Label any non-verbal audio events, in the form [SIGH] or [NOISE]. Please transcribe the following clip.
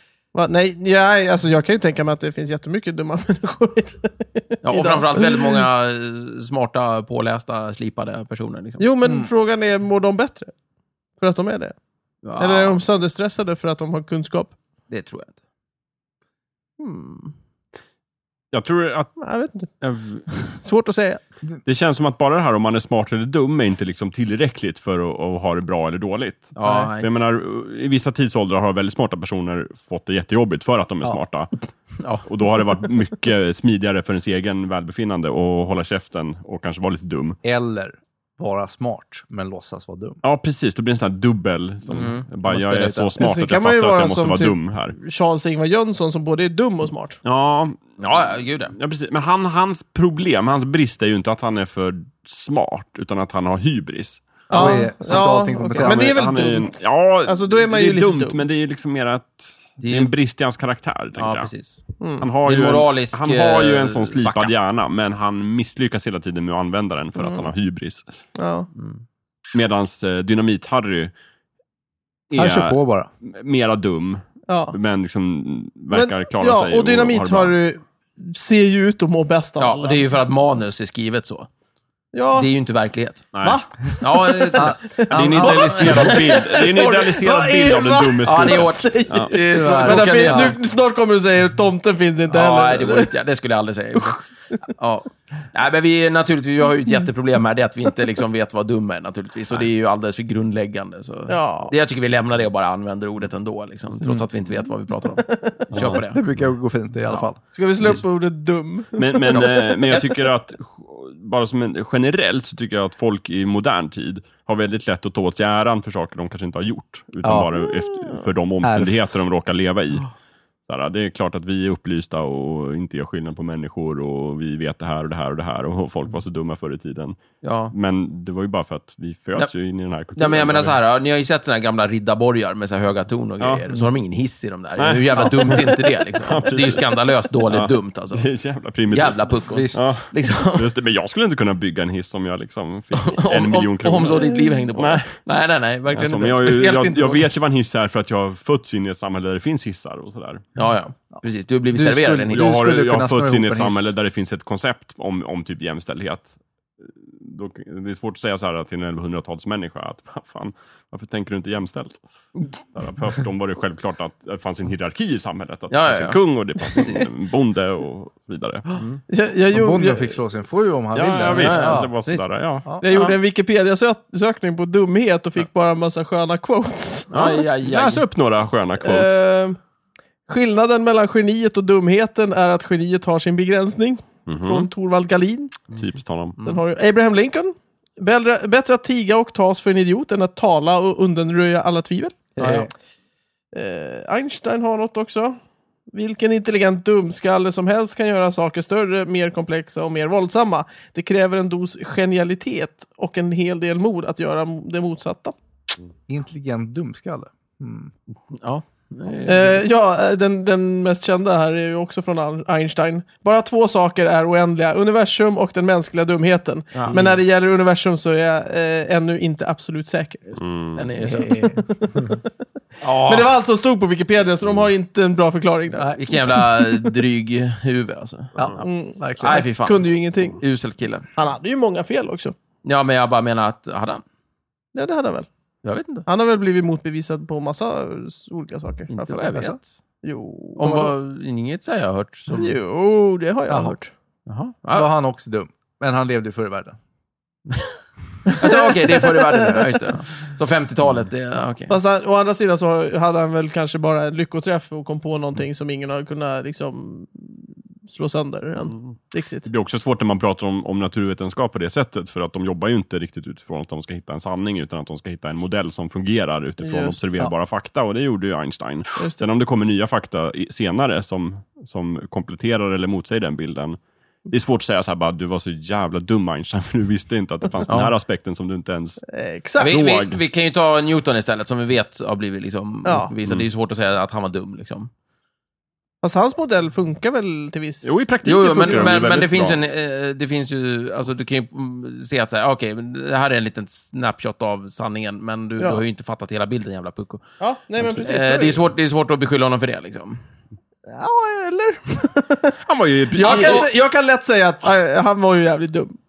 Va? Nej, ja, alltså jag kan ju tänka mig att det finns jättemycket dumma [LAUGHS] människor. i det. Ja, och Idag. framförallt väldigt många eh, smarta, pålästa, slipade personer. Liksom. Jo, men frågan är, mår de bättre? För att de är det? Ja, Eller är de sönderstressade för att de har kunskap? Det tror jag inte. Hmm. jag tror att Jag vet inte. eh, Svårt att säga. det känns som att bara det här om man är smart eller dum är inte liksom tillräckligt för att, att ha det bra eller dåligt. Ja, För nej. Jag menar, I vissa tidsåldrar har väldigt smarta personer fått det jättejobbigt för att de är Ja. smarta. Ja. Och då har det varit mycket smidigare för ens egen välbefinnande att hålla käften och kanske vara lite dum. Eller vara smart, men låtsas vara dum. Ja, precis. Det blir en sån här dubbel. Som, bara, Man jag spelar är ut det. så smart Sen att kan jag man ju fattar att vara jag måste som vara typ- dum här. Charles-Ingvar Jönsson som både är dum och smart. Ja, Ja, ja, gud ja. Ja, precis. Men han, hans problem, hans brist är ju inte att han är för smart, utan att han har hybris. Ja, är socialt inkompetent. Men det är väl han ju dumt? en- ja, Alltså, då är man det ju är lite dumt, dum. men det är ju liksom mer att... Det Det är är ju... en brist i hans karaktär, tänker Ja, jag. precis. Mm. Han har, Det är ju en, moralisk, han har ju eh, en sån slipad svacka. hjärna, men han misslyckas hela tiden med att använda den för att Mm. han har hybris. Ja. Mm. Medan eh, Dynamit-Harry Han kör är på bara. mera dum, Ja. men liksom verkar Men- klara ja, sig. och Dynamit har har det bra. du, ser ju ut att må bäst av Ja, och alla. det är ju för att manus är skrivet så. ja. Det är ju inte verklighet. Nej. Va? Ja, det är, Det är en idealiserad bild, det är en idealiserad Vad bild av den är- dumme ja, det är [LAUGHS] skurken. hårt. Ja. Det är Tyvärr. tråkiga Men därför- nyheter. nu, snart kommer du säga att tomten finns inte Ja, heller. nej, det, vore inte, det skulle jag aldrig säga. Ja. Nej, men vi, är naturligtvis, vi har ju ett jätteproblem här, det är att vi inte liksom vet vad dum är naturligtvis. Och det är ju alldeles för grundläggande. Så. Ja. Det, jag tycker vi lämnar det och bara använder ordet ändå, liksom, trots att vi inte vet vad vi pratar om. Kör på Det det. brukar gå fint i alla fall. Ska vi slå upp ordet dum? Men, men, eh, men jag tycker att, bara som en, generellt, så tycker jag att folk i modern tid har väldigt lätt att ta åt sig äran för saker de kanske inte har gjort. Utan Ja. bara efter, för de omständigheter de råkar leva i. Såhär, det är klart att vi är upplysta och inte gör skillnad på människor och vi vet det här och det här och det här och folk var så dumma förr i tiden. Ja. Men det var ju bara för att vi föds ju in i den här kulturen. Ja, men jag menar så här, ja, ni har ju sett såna här gamla riddarborgar med så här höga torn och Ja. grejer. Så har de ingen hiss i de där. Nej. Hur jävla dumt är inte [LAUGHS] det? Liksom? Ja, det precis. är ju skandalöst dåligt Ja. dumt alltså. [LAUGHS] Det är så jävla primitivt. Jävla puckon. Visst. Ja, Liksom. just det, men jag skulle inte kunna bygga en hiss om jag liksom fick [LAUGHS] en Om, miljon om, kronor. om så ditt liv hängde på det. Nej. Nej, nej, nej. Verkligen Alltså, men inte. jag, Speciellt jag, inte jag då. vet ju vad en hiss är för att jag har fötts in i ett samhälle där det finns hissar och sådär. Ja, ja. Precis. Du har blivit Du serverad skulle- en hiss. Jag har, skulle jag kunna har snurra fötts in i ihop ett en hiss. samhälle där det finns ett koncept om, om typ jämställdhet. då, det är svårt att säga så här till en 1100-talsmänniska att "Va fan, varför tänker du inte jämställt? Så här, för dem var det självklart att det fanns en hierarki i samhället. Att Ja, det ja, fanns en ja. kung och det fanns en bonde och så vidare. Mm. Jag, jag, Och gjorde, bonden jag, fick slå sin fru om han Ja, ville. ja, visst. ja, att det var precis. sådär, ja. Ja. jag gjorde en Wikipedia-sökning på dumhet och fick bara en massa sköna quotes. Aj, aj, aj. Läs upp några sköna quotes. Eh, skillnaden mellan geniet och dumheten är att geniet har sin begränsning. Mhm. Från Torvald Galin. Eh. Typiskt Mm. honom. Sen har du Abraham Lincoln. Bättre, bättre att tiga och tas för en idiot än att tala och undanröja alla tvivel. Ja, ja. Eh, Einstein har något också. Vilken intelligent dumskalle som helst kan göra saker större, mer komplexa och mer våldsamma. Det kräver en dos genialitet och en hel del mod att göra det motsatta. Intelligent dumskalle. Mm. Ja. Eh, ja, eh, den, den mest kända här är ju också från Ein- Einstein. Bara två saker är oändliga, universum och den mänskliga dumheten. Ja. Men när det gäller universum så är jag eh, ännu inte absolut säker. Mm. Den är ju [LAUGHS] så. Ah. Men det var allt som stod på Wikipedia, så de har inte en bra förklaring där. Nej, Vilken jävla dryg huvud alltså. ja, Mm. verkligen. Nej, fy fan. Kunde ju ingenting. Usel kille. Han hade ju många fel också. Ja, men jag bara menar att, hade han? Ja, det hade han väl. Jag vet inte. Han har väl blivit motbevisad på massa eh, olika saker. Inte Varför vad Alltså, jag vet. Jo. Om vadå? vad, inget jag har hört. Som, Jo, det har jag Jaha. hört. Jaha. Då var Ja. han också dum. Men han levde ju förr i världen. Alltså, okej, det är förr i världen nu. Ja, just det. Så 50-talet, det är... okej. Fast han, å andra sidan så hade han väl kanske bara en lyckoträff och kom på någonting som ingen har kunnat liksom slå sönder än. Mm. Riktigt. Det blir också svårt när man pratar om, om naturvetenskap på det sättet, för att de jobbar ju inte riktigt utifrån att de ska hitta en sanning, utan att de ska hitta en modell som fungerar utifrån Just, observerbara fakta, och det gjorde ju Einstein. Just det. Sen om det kommer nya fakta i- senare som, som kompletterar eller motsäger den bilden, det är svårt att säga så här bara, du var så jävla dum Einstein, [LAUGHS] för du visste inte att det fanns den här aspekten som du inte ens... Exakt. Vi, Såg. vi, vi kan ju ta Newton istället, som vi vet har blivit liksom Ja. motbevisad. Det är ju svårt att säga att han var dum. Liksom. Fast hans modell funkar väl till viss... Jo, i praktiken Jo, jo, men, funkar de ju men, men det, väldigt finns bra. en, eh, det finns ju... Alltså, du kan ju mm, se att så här, okej, men det här är en liten snapshot av sanningen, men du, Ja. du har ju inte fattat hela bilden, jävla pucko. Ja, nej men precis. Eh, så är det, är ju. svårt, det är svårt att beskylla honom för det. Liksom. Ja, eller? Han var ju... Jag kan, Alltså- sä- jag kan lätt säga att eh, han var ju jävligt dum.